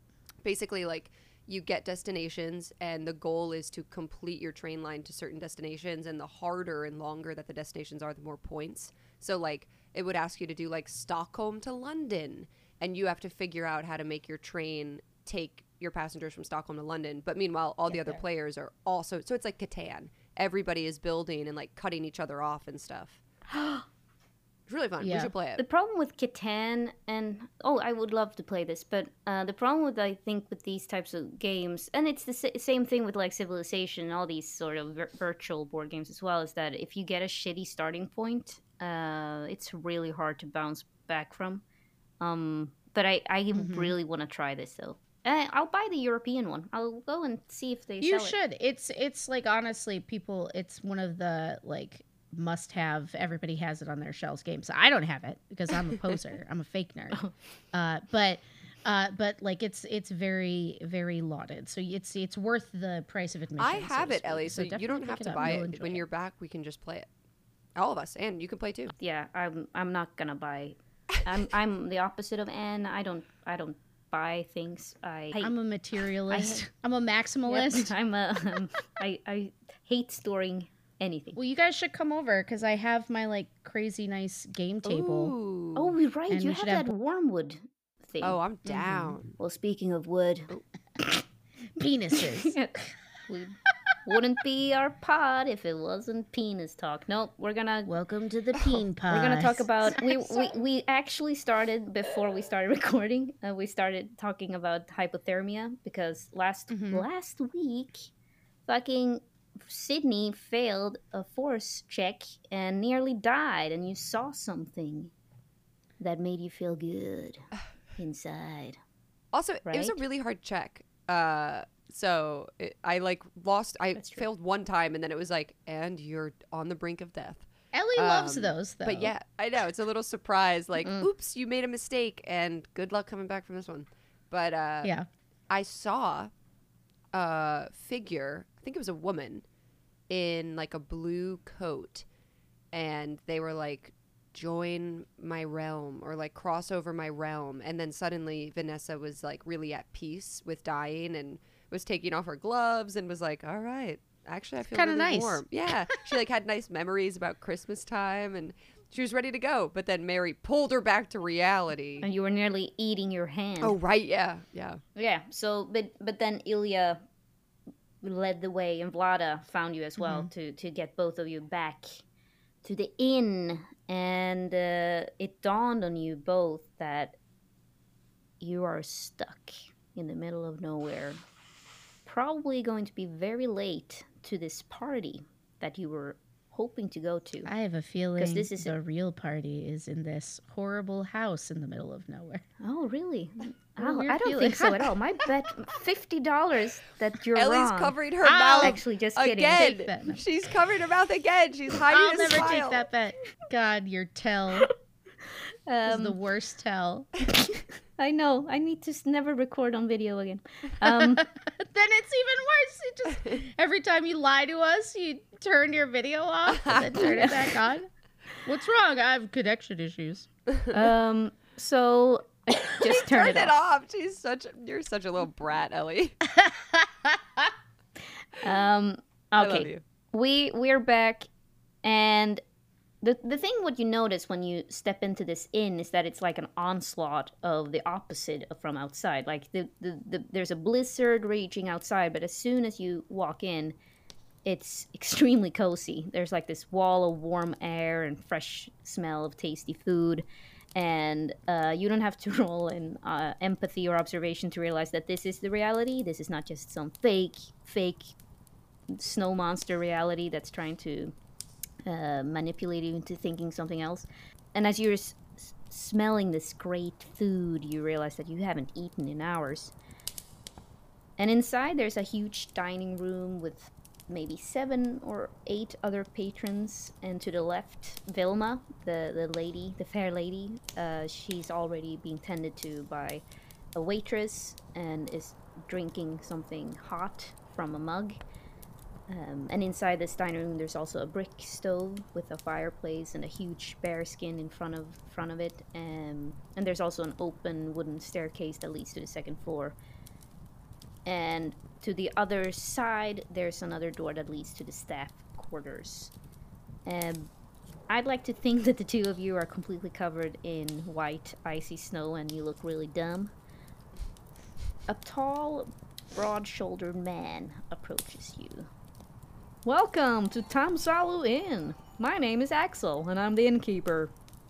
basically like you get destinations and the goal is to complete your train line to certain destinations and the harder and longer that the destinations are the more points. So like it would ask you to do like stockholm to london and you have to figure out how to make your train take your passengers from stockholm to london. But meanwhile all the other there. players are also so it's like catan. Everybody is building and like cutting each other off and stuff it's really fun we Yeah. should play The problem with Catan and oh, I would love to play this, but uh, the problem with I think with these types of games, and it's the sa- same thing with like Civilization and all these sort of vir- virtual board games as well, is that if you get a shitty starting point, uh, it's really hard to bounce back from. Um, but I I Mhm. really want to try this though. Uh, I'll buy the European one. I'll go and see if they You sell it. should. It's it's like honestly, people. It's one of the like must have. Everybody has it on their shelves games. I don't have it because I'm a poser. I'm a fake nerd. Uh, but uh, but like it's it's very very lauded. So it's it's worth the price of admission. i have to it ellie so, you don't have to up. buy You'll it when you're back we can just play it all of us and you can play too yeah i'm i'm not gonna buy i'm i'm the opposite of anne i don't i don't buy things i I'm a materialist. I'm a maximalist. i'm a um, i i hate storing anything Well, you guys should come over because I have my like crazy nice game table. Ooh. oh you're right And you we have that have- wormwood thing oh i'm down well speaking of wood Penises. we wouldn't be our pod if it wasn't penis talk nope we're gonna Welcome to the peen pod. We're gonna talk about we, we we actually started before we started recording. Uh, we started talking about hypothermia because last Mhm. last week, fucking Sydney failed a force check and nearly died, and you saw something that made you feel good inside. Also, it was a really hard check. Uh, so it, I like lost. I failed one time, and then it was like, and you're on the brink of death. Ellie loves Um, those though. But yeah, I know it's a little surprise. Like, Mm. oops, you made a mistake, and good luck coming back from this one. But uh, yeah. I saw a figure. I think it was a woman in like a blue coat, and they were like, "Join my realm" or like "Cross over my realm." And then suddenly Vanessa was like really at peace with dying and was taking off her gloves and was like, "All right, actually, I feel Kinda really nice. warm." Yeah, she like had nice memories about Christmas time and. She was ready to go, but then Mary pulled her back to reality. And you were nearly eating your hand. Oh right, yeah, yeah. Yeah. So, but but then Ilya led the way, and Vlada found you as well to to get both of you back to the inn, and uh, it dawned on you both that you are stuck in the middle of nowhere, probably going to be very late to this party that you were hoping to go to. I have a feeling this is the real party is in this horrible house in the middle of nowhere. Oh, really? a Oh, I don't feeling. think so at all. My bet fifty dollars that you're Ellie's wrong. covering her Ow. mouth Actually, just kidding. again. Take that. She's covering her mouth again. She's hiding I'll a never smile. take that bet. God, your tell is Um, the worst tell. I know. I need to s- never record on video again. Um, then it's even worse. You just every time you lie to us, you turn your video off and then turn it back on. What's wrong? I have connection issues. um, so Just turn Turn it, off. She's such you're such a little brat, Ellie. Um, I love okay, you. we we're back, and the the thing what you notice when you step into this inn is that it's like an onslaught of the opposite from outside. Like the, the, the there's a blizzard raging outside, but as soon as you walk in, it's extremely cozy. There's like this wall of warm air and fresh smell of tasty food. And uh, you don't have to roll in uh, empathy or observation to realize that this is the reality. This is not just some fake, fake snow monster reality that's trying to uh, manipulate you into thinking something else. And as you're s- smelling this great food, you realize that you haven't eaten in hours. And inside, there's a huge dining room with maybe seven or eight other patrons. And to the left, Vilma, the, the lady, the fair lady, uh, she's already being tended to by a waitress and is drinking something hot from a mug. Um, and inside this dining room, there's also a brick stove with a fireplace and a huge bear skin in front of front of it. Um, and there's also an open wooden staircase that leads to the second floor. And to the other side, there's another door that leads to the staff quarters. Um, I'd like to think that the two of you are completely covered in white, icy snow, and you look really dumb. A tall, broad-shouldered man approaches you. Welcome to Tamsalu Inn. My name is Axel, and I'm the innkeeper.